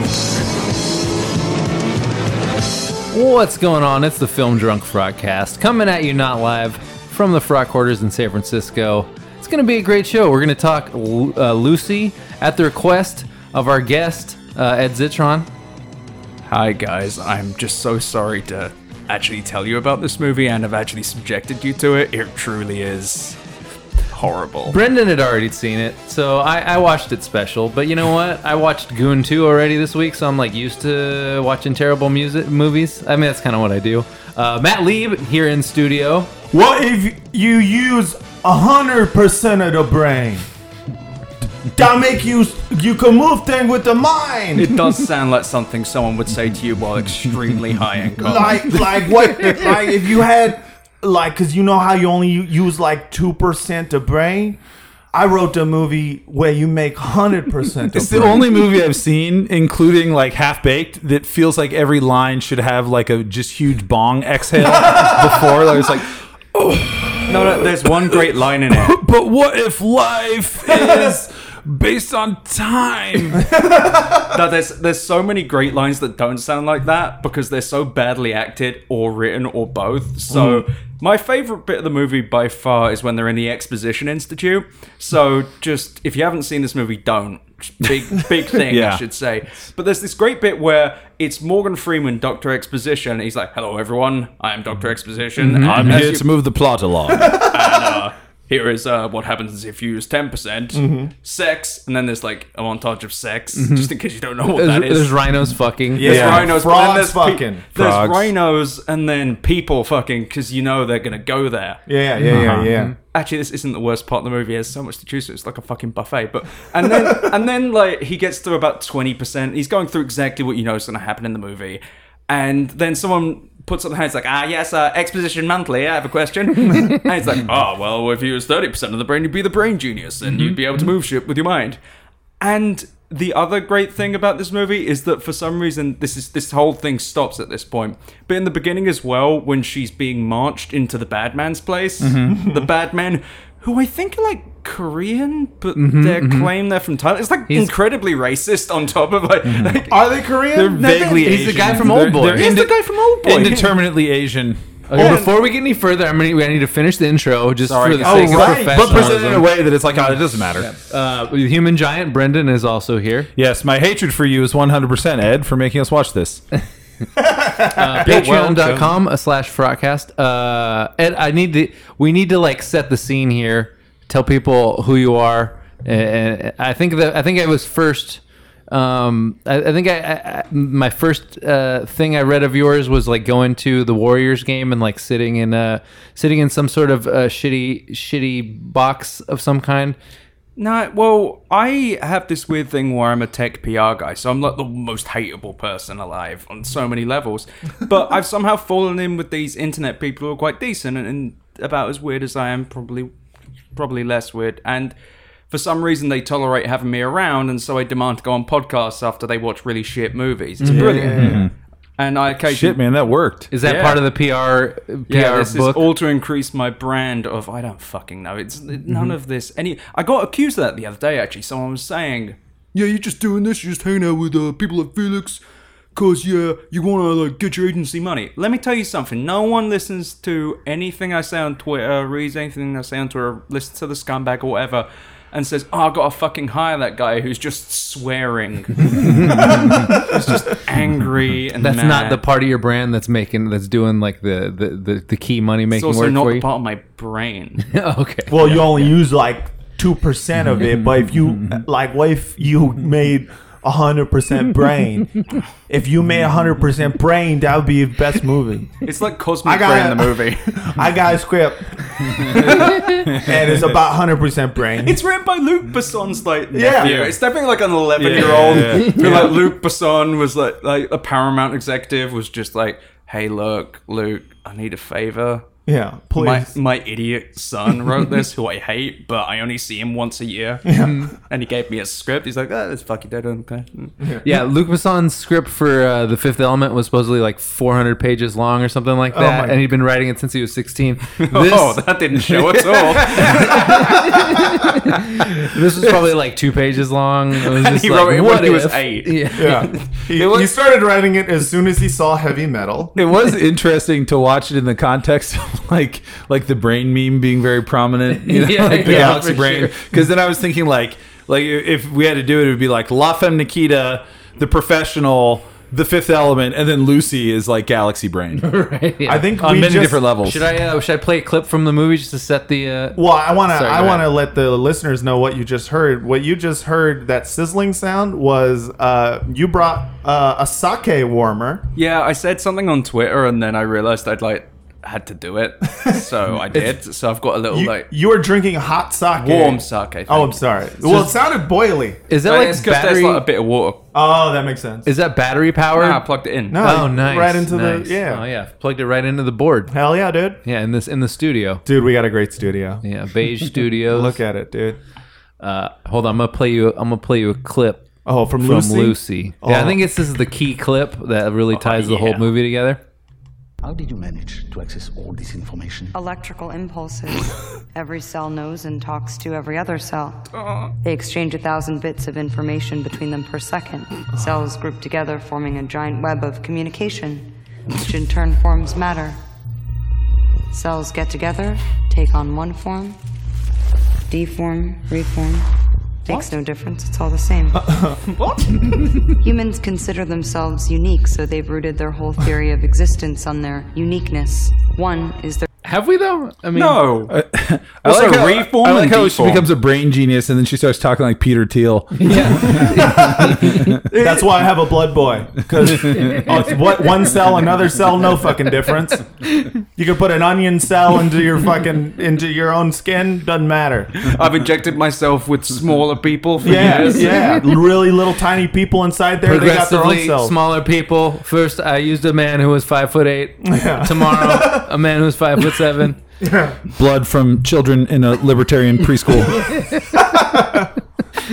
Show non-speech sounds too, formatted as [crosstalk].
What's going on? It's the Film Drunk Frogcast coming at you not live from the Frog Quarters in San Francisco. It's going to be a great show. We're going to talk Lu- uh, Lucy at the request of our guest, uh, Ed Zitron. Hi guys, I'm just so sorry to actually tell you about this movie and have actually subjected you to it. It truly is horrible. Brendan had already seen it, so I, I watched it special. But you know what? I watched Goon 2 already this week, so I'm like used to watching terrible music movies. I mean, that's kind of what I do. Uh, Matt Lieb here in studio. What if you use hundred percent of the brain? That make you you can move things with the mind. [laughs] It does sound like something someone would say to you while extremely high in coffee. Like like what like if you had like because you know how you only u- use like two percent of brain. I wrote the movie where you make hundred percent. It's the only movie I've seen, including like Half Baked, that feels like every line should have like a just huge bong exhale [laughs] before. Like it's like, no, no, there's one great line in it. [laughs] but what if [laughs] life is based on [laughs] time? No, there's there's so many great lines that don't sound like that because they're so badly acted or written or both. So Hmm. my favorite bit of the movie by far is when they're in the exposition institute. So just if you haven't seen this movie, don't. Big [laughs] big thing I Yeah. should say. But there's this great bit where it's Morgan Freeman, Doctor Exposition. and He's like, "Hello everyone, I am Doctor Exposition. and Mm-hmm. I'm as here you- to move the plot [laughs] along. here is uh, what happens if you use ten percent Mm-hmm. sex, and then there's like a montage of sex, just in case you don't know what There's, that is. there's rhinos fucking. There's Yeah. rhinos, but then there's Frogs pe- fucking. there's Frogs. rhinos, and then people fucking because you know they're gonna go there. Yeah, yeah, Uh-huh. yeah, yeah. Actually, this isn't the worst part of the movie. There's so much to choose. from. It's like a fucking buffet. But and then [laughs] and then like he gets to about twenty percent. He's going through exactly what you know is gonna happen in the movie, and then someone puts up their hands like, ah, yes, uh, exposition monthly. I have a [laughs] question. and he's like, oh, well, if you use thirty percent of the brain, you'd be the brain genius, and you'd be able to move shit with your mind. And the other great thing about this movie is that for some reason this is this whole thing stops at this point. But in the beginning as well, when she's being marched into the bad man's place, Mm-hmm. the bad men, who I think are like Korean, but Mm-hmm, they claim they're from Thailand. It's like incredibly racist on top of like, like Are they Korean? Mm-hmm. They're No, vaguely he's the Asian. guy from Old They're- Boy. they're he's the inde- guy from Old Boy. Indeterminately Asian. Oh, Okay, before we get any further, I'm gonna, I need to finish the intro just for the guys. sake Oh, right. But of presented in a professionalism. way that it's like, oh, it doesn't matter. uh, human giant Brendan is also here. Yes, my hatred for you is 100%, Ed, for making us watch this. Patreon.com slash frogcast. Uh, Ed, I need to. We need to like set the scene here. Tell people who you are. And and I think that I think I was first. Um, I, I think I, I I- my first uh, thing I read of yours was like going to the Warriors game and like sitting in uh sitting in some sort of uh, shitty shitty box of some kind. No, well, I have this weird thing where I'm a tech PR guy, so I'm like the most hateable person alive on so many levels. But I've somehow fallen in with these internet people who are quite decent and, and about as weird as I am, probably, probably less weird. And for some reason, they tolerate having me around, and so I demand to go on podcasts after they watch really shit movies. It's brilliant. And I occasionally Shit, man, that worked. Is that Yeah. part of the PR PR yeah, this book? is all to increase my brand of I don't fucking know. It's none Mm-hmm. of this. Any I got accused of that the other day actually. Someone was saying, "Yeah, you're just doing this. You're just hanging out with uh, people like Felix, cause yeah, you want to like get your agency money." Let me tell you something. No one listens to anything I say on Twitter, reads anything I say on Twitter, listens to the scumbag or whatever. And says, "Oh, I gotta fucking hire that guy who's just [laughs] swearing. He's just angry and That's not mad." the part of your brand that's making that's doing like the the, the, the key money It's making also work not for the you. part of my brain. [laughs] okay. Well, you only use like two percent of it, but if [laughs] you like, what if you made hundred percent [laughs] brain? If you made hundred percent brain, that would be the best movie. It's like Cosmic I got Brain it. in the movie. [laughs] [laughs] I got [laughs] a script, and it's about hundred percent brain. it's written by Luc Besson's like Yeah. nephew. Yeah. It's definitely like an eleven Yeah, year old. yeah, yeah. Who like Luc Besson was like like a Paramount executive was just like, hey look, Luke, I need a favor. Yeah, please. My, my idiot son wrote this, [laughs] who I hate, but I only see him once a year. [laughs] And he gave me a script. He's like, oh, it's fucking dead. Okay. Yeah, Luc Besson's script for uh, The Fifth Element was supposedly like 400 pages long or something like that, my- and he'd been writing it since he was 16. [laughs] This, Oh, that didn't show at [laughs] all. this was probably like two pages long. It [laughs] was just he like, wrote it when what he was if? eight. [laughs] Yeah. yeah, he, he started writing it as soon as he saw heavy metal. It was interesting to watch it in the context of like like the brain meme being very prominent, [laughs] you know, Yeah, like the yeah, galaxy for brain. sure. Because then I was thinking like like if we had to do it, it would be like La Femme Nikita, the professional, the Fifth Element, and then Lucy is like galaxy [laughs] brain Right, yeah. I think on we many just- different levels. Should I uh, should I play a clip from the movie just to set the? Uh, Well, I want to Sorry, go I ahead. want to let the listeners know what you just heard. What you just heard that sizzling sound was uh, you brought uh, a sake warmer. Yeah, I said something on Twitter, and then I realized I'd like had to do it, so I did. so I've got a little You, like you were drinking hot sake. warm sake. Thing. Oh, I'm sorry. well, it sounded boily. is that But like it's 'cause there's battery? like a bit of water. Oh, that makes sense. is that battery powered? Ah, I plugged it in. No. oh, you- nice. right into the- nice. yeah. Oh yeah, plugged it right into the board. Hell yeah, dude. Yeah, in this in the studio. Dude, we got a great studio. Yeah, [laughs] Beige Studios. Look at it, dude. Uh, hold on, I'm gonna play you. I'm gonna play you a clip Oh, from, from Lucy. Lucy. Yeah, Oh. I think it's this is the key clip that really Oh, ties the whole yeah. movie together. How did you manage to access all this information? electrical impulses every cell knows and talks to every other cell. They exchange a thousand bits of information between them per second. Cells group together, forming a giant web of communication, which in turn forms matter. Cells get together, take on one form, deform, reform. Makes no difference, it's all the same. [laughs] Humans consider themselves unique, so they've rooted their whole theory of existence on their uniqueness. One is their Have we though? I mean, [laughs] No. Uh, I Also, like how, reform I like and how deform. she becomes a brain genius and then she starts talking like Peter [laughs] Thiel. That's why I have a blood boy. Because [laughs] what one cell, another cell, no fucking difference. You can put an onion cell into your fucking into your own skin, doesn't matter. I've injected myself with smaller people for Yeah, years. yeah. Really little tiny people inside there. They got their own progressively cells. smaller people. First, I used a man who was five foot eight. Tomorrow, [laughs] a man who's five foot seven. Blood from children in a libertarian [laughs] preschool.